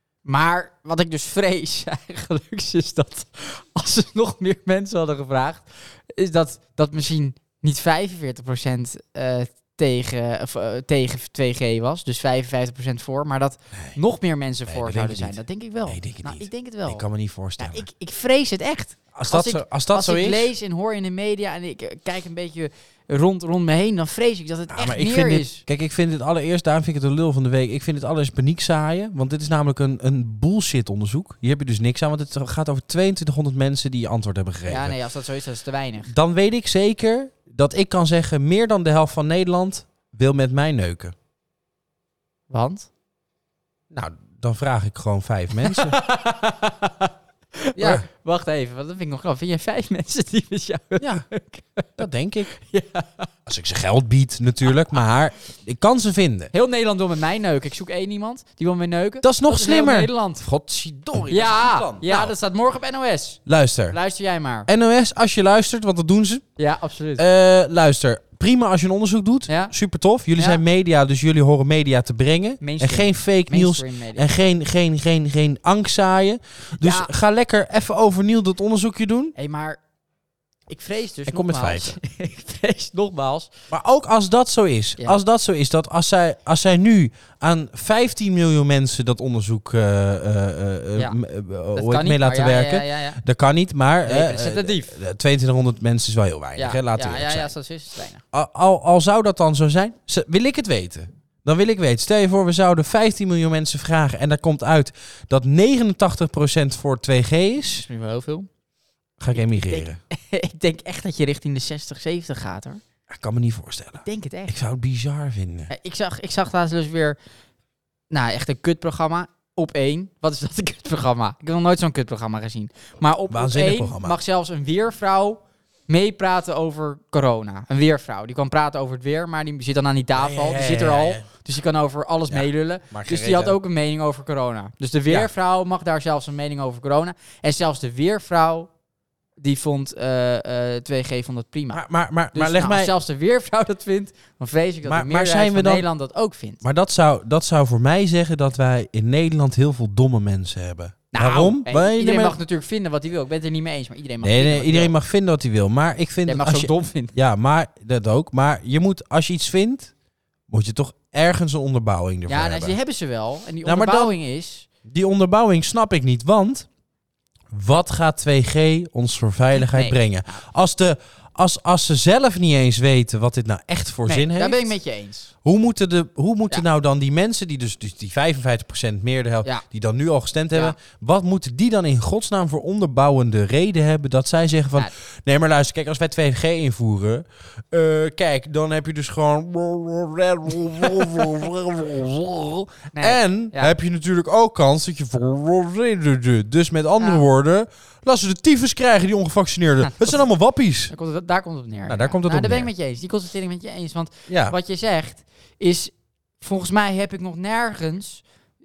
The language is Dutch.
Maar wat ik dus vrees eigenlijk is dat als ze nog meer mensen hadden gevraagd, is dat, dat misschien niet 45% eh, tegen, of, eh, tegen 2G was, dus 55% voor, maar dat nog meer mensen Nee, voor dat zouden denk zijn. ik Dat denk ik wel. Nee, ik denk het nou, niet. ik denk het wel. Ik kan me niet voorstellen. ja, ik, ik vrees het echt. Als dat Als ik- zo, als dat als zo ik is. lees en hoor in de media en ik eh, kijk een beetje rond, rond me heen, dan vrees ik dat het Ja, echt maar ik meer vind dit- is. Kijk, ik vind het allereerst, daarom vind ik het de lul van de week. Ik vind het allereerst paniek zaaien. Want dit is namelijk een, een bullshit onderzoek. Hier heb je dus niks aan, want het gaat over 2200 mensen die je antwoord hebben gegeven. Ja, nee, als dat zo is, dat is te weinig. Dan weet ik zeker dat ik kan zeggen: meer dan de helft van Nederland wil met mij neuken. Want? Nou, dan vraag ik gewoon vijf mensen. Ja. Ja. wacht even, want dat vind ik nog grappig. Vind jij vijf mensen die met jou... Ja, dat denk ik. Ja. Als ik ze geld bied, natuurlijk, maar ik kan ze vinden. Heel Nederland wil met mij neuken. Ik zoek één iemand, die wil met mij neuken. Dat is nog Dat is heel slimmer. Nederland. Godzijdank. Ja, ja Nou, dat staat morgen op NOS. Luister. Luister jij maar. NOS, als je luistert, want dat doen ze. Ja, absoluut. Eh, luister, prima als je een onderzoek doet. Ja. Super tof. Jullie Ja. zijn media, dus jullie horen media te brengen. En Mainstream. geen fake nieuws. Mainstream media. En geen, geen, geen, geen angst zaaien. Dus Ja. ga lekker even overnieuw dat onderzoekje doen. hey, maar ik vrees dus En kom met Oh, nogmaals- ik vrees nogmaals. Maar ook als dat zo is. Ja. Als dat zo is, dat als zij, als zij nu aan 15 miljoen mensen dat onderzoek eh, eh, eh, eh, Ja. m- eh, eh, hoe Dat heet het, kan mee niet, maar laten ja, werken. Ja, ja, ja. Dat kan niet, maar eh, eh, Representatief. 2200 mensen is wel heel weinig. ja, hè? Laten we ja, ja, eerlijk ja, zijn. als dat zo is, is het weinig. al, al, al zou dat dan zo zijn, z- wil ik het weten. Dan wil ik weten. Stel je voor, we zouden 15 miljoen mensen vragen en daar komt uit dat 89% voor 2G Dat is. is nu wel heel veel. Ga ik emigreren. ik denk echt dat je richting de 60, 70 gaat hoor. Ik kan me niet voorstellen. Ik denk het echt. Ik zou het bizar vinden. Ja, Ik zag, ik zag laatst dus weer, nou echt een kutprogramma. Op één. Wat is dat een kutprogramma? Ik heb nog nooit zo'n kutprogramma gezien. Maar op, op Waanzinnig één programma. mag zelfs een weervrouw meepraten over corona. Een weervrouw. Die kan praten over het weer, maar die zit dan aan die tafel. Ja, ja, ja, die zit er ja, ja. al. Dus die kan over alles Ja, meelullen. maar Dus die gereden. had ook een mening over corona. Dus de weervrouw mag daar zelfs een mening over corona. En zelfs de weervrouw, die vond eh, eh, 2G vond dat prima. Maar, maar, maar, Dus maar leg nou, als mij. zelfs de weervrouw dat vindt, dan vrees ik dat Maar- de maar meerderheid zijn we van dan- Nederland dat ook vindt. Maar dat zou, dat zou voor mij zeggen dat wij in Nederland heel veel domme mensen hebben. Nou, Waarom? hey, Wij- iedereen nee, mag natuurlijk vinden wat hij wil. Ik ben het er niet mee eens, maar iedereen mag nee, vinden nee, wat iedereen hij mag vinden wat hij wil. Maar ik vind wil. Jij mag als zo je, dom vinden. Ja, maar dat ook. Maar je moet, als je iets vindt, moet je toch ergens een onderbouwing ervoor Ja, nou, hebben. die hebben ze wel. En die Nou, maar dan- onderbouwing is... Die onderbouwing snap ik niet, want wat gaat 2G ons voor veiligheid Nee. brengen? Als, de, als, als ze zelf niet eens weten wat dit nou echt voor Nee, zin heeft, daar ben ik met je eens. hoe moeten, de, hoe moeten Ja. nou dan die mensen, die dus, dus die 55% meer de helft, Ja. die dan nu al gestemd Ja. hebben, wat moeten die dan in godsnaam voor onderbouwende reden hebben dat zij zeggen van, Ja. nee maar luister, kijk, als wij 2G invoeren, eh, kijk, dan heb je dus gewoon... Nee. En ja. heb je natuurlijk ook kans dat je... voor- Dus met andere Ja. woorden, laat ze de tyfus krijgen, die ongevaccineerden. Ja, Het zijn allemaal wappies. Daar komt het, daar komt het op neer. Nou, daar komt het op daar ben neer. ik met je eens. Die constatering met je eens. Want Ja, wat je zegt is... Volgens mij heb ik nog nergens